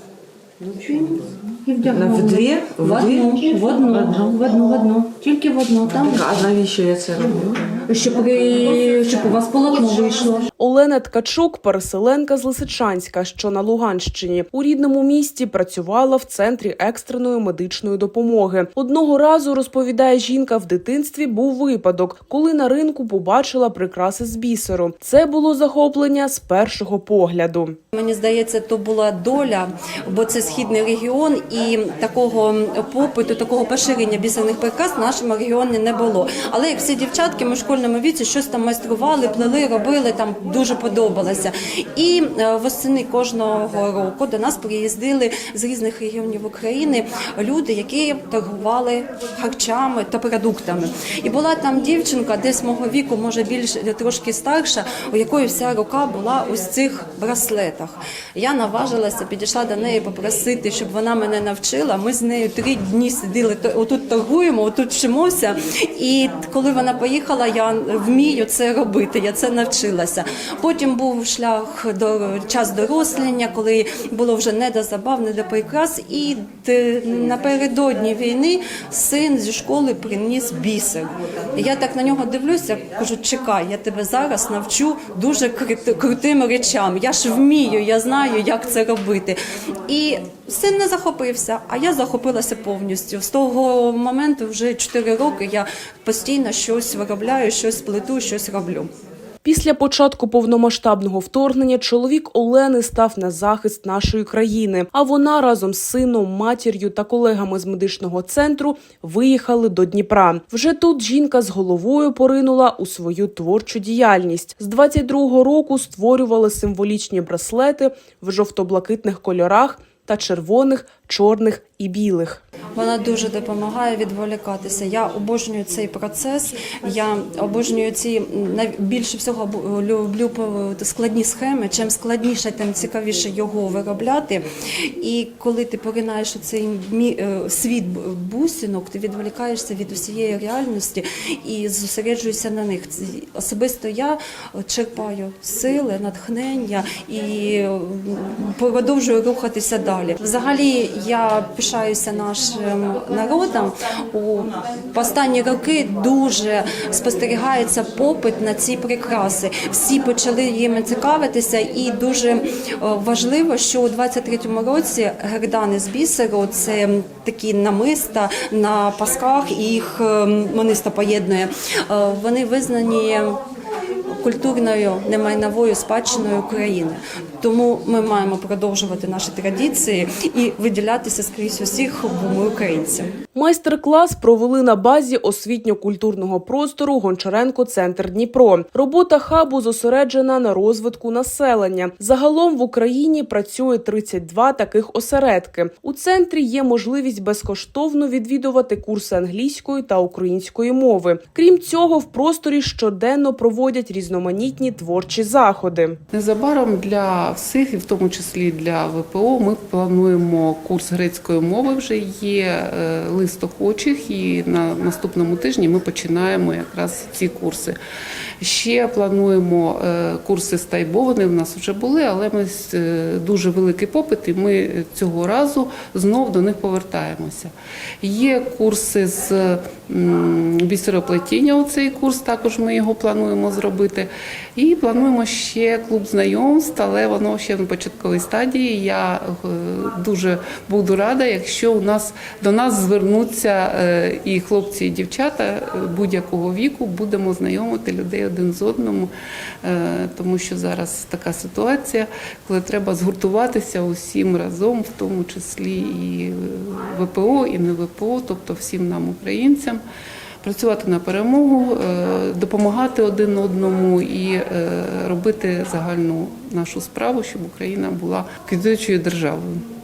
І в дві? В В одну, в одну, в одну, в одну. Тільки в одну. Там, А навіщо я це роблю? щоб, щоб у вас полотно вийшло. Олена Ткачук, переселенка з Лисичанська, що на Луганщині, у рідному місті працювала в центрі екстреної медичної допомоги. Одного разу розповідає жінка, в дитинстві був випадок, коли на ринку побачила прикраси з бісеру. Це було захоплення з першого погляду. Мені здається, то була доля, бо це східний регіон, і такого попиту, такого поширення бісерних прикрас в нашому регіоні не було. Але як всі дівчатки, ми в школьному віці щось там майстрували, плели, робили, там дуже подобалося. І е, восени кожного року до нас приїздили з різних регіонів України люди, які торгували харчами та продуктами. І була там дівчинка, десь мого віку, може більш трошки старша, у якої вся рука була в цих браслетах. Я наважилася, підійшла до неї попросити, щоб вона мене навчила. Ми з нею три дні сиділи, то- отут торгуємо, отут вчимося. І коли вона поїхала, я вмію це робити. Я це навчилася. Потім був шлях до час дорослення, коли було вже не до забав, не до прикрас. І напередодні війни син зі школи приніс бісер. Я так на нього дивлюся, кажу: чекай, я тебе зараз навчу дуже крутим речам. Я ж вмію, я знаю, як це робити. І син не захопився, а я захопилася повністю. З того моменту вже 4 роки я постійно щось виробляю, щось плету, щось роблю. Після початку повномасштабного вторгнення чоловік Олени став на захист нашої країни. А вона разом з сином, матір'ю та колегами з медичного центру виїхали до Дніпра. Вже тут жінка з головою поринула у свою творчу діяльність. З 22-го року створювали символічні браслети в жовто-блакитних кольорах та червоних, чорних і білих. Вона дуже допомагає відволікатися. Я обожнюю цей процес. Я обожнюю ці більше всього люблю складні схеми. Чим складніше, тим цікавіше його виробляти. І коли ти поринаєш у цей е, світ бусинок, ти відволікаєшся від усієї реальності і зосереджуєшся на них. Особисто я черпаю сили, натхнення і продовжую рухатися далі. Взагалі я пишаюся нашим народом. У останні роки дуже спостерігається попит на ці прикраси. Всі почали їми цікавитися, і дуже е, важливо, що у 23-му році гердани з бісеру це такі намиста на пасках, їх е, мониста поєднує. Е, Вони визнані культурною немайновою спадщиною України. Тому ми маємо продовжувати наші традиції і виділятися скрізь усіх, бо ми українці. Майстер-клас провели на базі освітньо-культурного простору Гончаренко Центр Дніпро. Робота хабу зосереджена на розвитку населення. Загалом в Україні працює 32 таких осередки. У центрі є можливість безкоштовно відвідувати курси англійської та української мови. Крім цього, в просторі щоденно проводять різноманітні творчі заходи. Незабаром для всіх, і в тому числі для ВПО, ми плануємо курс грецької мови. Вже є е, лист охочих, і на наступному тижні ми починаємо якраз ці курси. Ще плануємо е, курси з тайбо, вони в нас вже були, але ми е, дуже великий попит, і ми цього разу знов до них повертаємося. Є курси з бісероплетіння. Оцей курс також ми його плануємо зробити. І плануємо ще клуб знайомств, але воно ще на початковій стадії. Я е, дуже буду рада, якщо у нас до нас звернуться е, і хлопці, і дівчата е, будь-якого віку, будемо знайомити людей один з одному, тому що зараз така ситуація, коли треба згуртуватися усім разом, в тому числі і ВПО, і не ВПО, тобто всім нам, українцям. Працювати на перемогу, е, допомагати один одному і е, робити загальну нашу справу, щоб Україна була квітуючою державою.